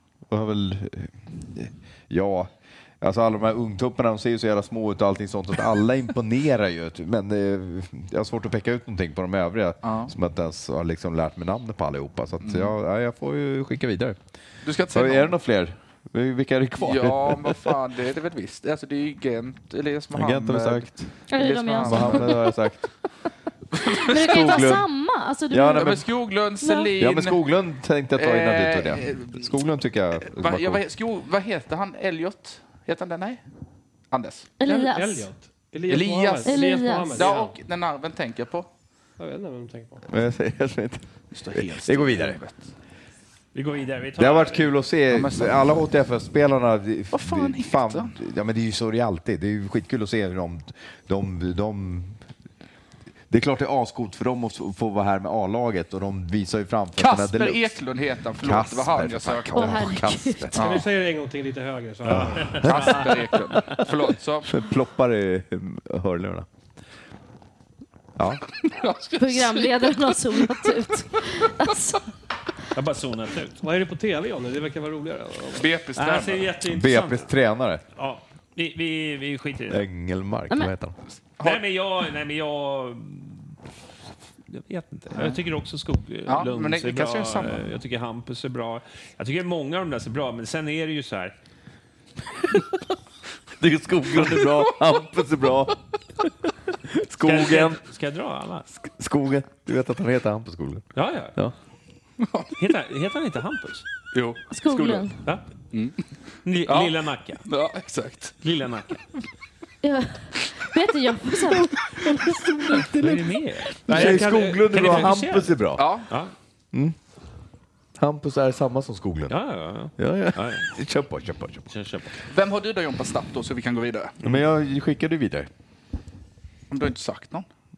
Och har väl, eh, ja, alltså alla de här ungtupparna, de ser ju så jävla små ut och allting sånt, så att alla imponerar ju. Men eh, jag har svårt att peka ut någonting på de övriga, Ja. Mm. som jag inte ens har liksom lärt mig namnet på allihopa. Så att jag, ja, jag får ju skicka vidare. Du ska inte Så är säga det några fler? Vilka är det kvar? Ja, men vad fan, det är det väl visst. Alltså det är ju Gent, Elias Mohammed. Gent har vi sagt, Ja, det är de jag Elias har. Mohammed. Mohammed har jag sagt. Men du kan ju inte ha Skoglund. samma. Alltså, du Ja, Ja, nej, men Skoglund, Selin. Ja, men Skoglund tänkte jag ta innan du tog Eh, det. Skoglund tycker jag Va, ja, var cool. vad, sko, vad heter han? Elliot? Heter han det? Nej? Anders. Elias. Elliot. Elias. Elias. Mohammed. Elias. Elias. Mohammed, Ja, ja. och den arven tänker jag på. Jag vet inte vem du tänker på. Men jag säger- jag säger inte. Det står helt Vi går vidare. Vi går vidare. Vi tar Det har varit kul att se men sen- alla HTFS-spelarna. Vad fan heter han? ja, men det är ju så det är alltid. Det är ju skitkul att se hur de... de, de det är klart det är ascoolt för dem att få vara här med A-laget och de visar ju framför Kasper Eklund heter han, förlåt, det var han jag för fan, sökte. Åh, herregud. Kasper. Kan du säga det en gång till lite högre? Så. Kasper Eklund. Förlåt, så. Ploppar i hörlurarna. Ja. Programledaren har zonat ut. Alltså, Jag har bara zonat ut. Vad är det på TV, Jonny? Det verkar vara roligare. Det här ser BP-strömmen. jätteintressant BP's tränare, Ja, vi, vi, vi skiter i det. Engelmark, vad heter han? Nej, men jag... Nej, men jag jag vet inte. Jag tycker också Skoglund Ja, men det- ser vi kanske bra. gör samma. Jag tycker Hampus är bra. Jag tycker många av de där ser bra, men sen är det ju så här. Tycker Skoglund är bra, Hampus är bra. Ska, Skogen, Ska, ska jag dra alla? Skogen. Du vet att han heter Hampus Skoglund? Ja, ja. Ja. Heter, heter han inte Hampus? Jo. Skoglund. Va? Mm. Li- Ja. Lilla Nacka. Ja, exakt. Lilla Nacka. Jag, vet du, jag får så här, Vad är det med er? Nej, kan- Skoglund är kan ni bra, fokusera? Hampus är bra. Ja, Ja, Hampus är samma som Skoglund. ja, ja. ja. Ja, ja. ja, ja. Kör på, kör på, kör på. Kör, kör på. vem har du då Jompa snabbt då så vi kan gå vidare? Men jag skickade ju vidare. Du har inte sagt någon.